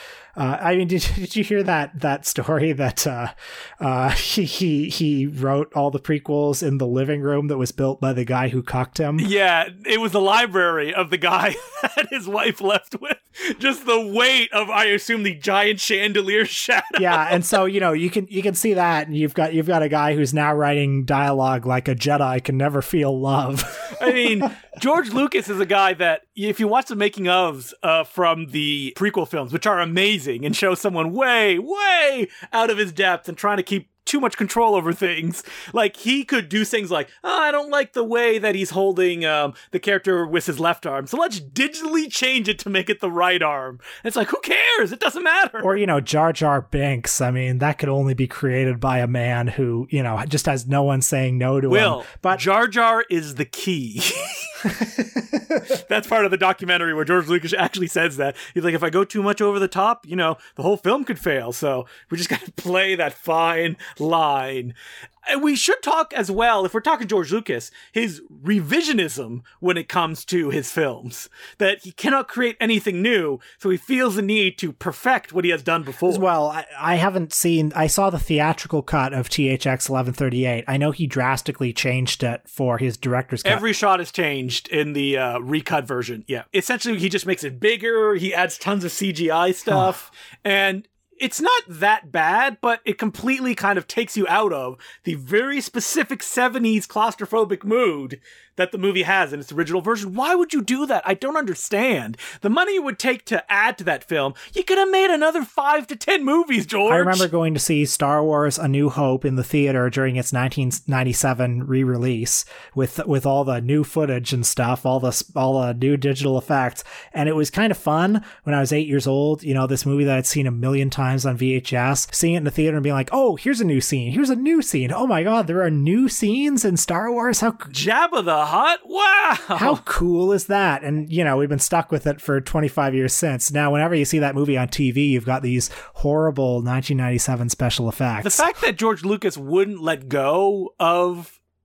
uh, I mean, did, did you hear that that story that uh, uh, he, he he wrote all the prequels in the living room that was built by the guy who cocked him? Yeah, it was the library of the guy that his wife left with. Just the weight of, I assume, the giant chandelier shadow. Yeah, and so you know you can you can see that, and you've got you've got a guy who's now writing dialogue like a Jedi can never feel love. I mean, George Lucas is a guy that if you watch the making ofs uh, from the prequel films, which are amazing and show someone way, way out of his depth and trying to keep too much control over things. Like he could do things like, oh, I don't like the way that he's holding um, the character with his left arm, so let's digitally change it to make it the right arm. And it's like, who cares? It doesn't matter. Or you know, Jar Jar Binks. I mean, that could only be created by a man who you know just has no one saying no to Will, him. But Jar Jar is the key. That's part of the documentary where George Lucas actually says that. He's like, if I go too much over the top, you know, the whole film could fail. So we just got to play that fine line. And we should talk as well, if we're talking George Lucas, his revisionism when it comes to his films. That he cannot create anything new, so he feels the need to perfect what he has done before. As well, I, I haven't seen, I saw the theatrical cut of THX 1138. I know he drastically changed it for his director's cut. Every shot is changed in the uh, recut version, yeah. Essentially, he just makes it bigger, he adds tons of CGI stuff, and it's not that bad, but it completely kind of takes you out of the very specific 70s claustrophobic mood that the movie has in its original version. Why would you do that? I don't understand. The money it would take to add to that film, you could have made another five to ten movies, George. I remember going to see Star Wars: A New Hope in the theater during its 1997 re-release with with all the new footage and stuff, all the all the new digital effects, and it was kind of fun when I was eight years old. You know, this movie that I'd seen a million times on VHS, seeing it in the theater and being like, "Oh, here's a new scene. Here's a new scene. Oh my god, there are new scenes in Star Wars. How Jabba the Hutt? Wow. how cool is that? And you know, we've been stuck with it for 25 years since. Now, whenever you see that movie on TV, you've got these horrible 1997 special effects. The fact that George Lucas wouldn't let go of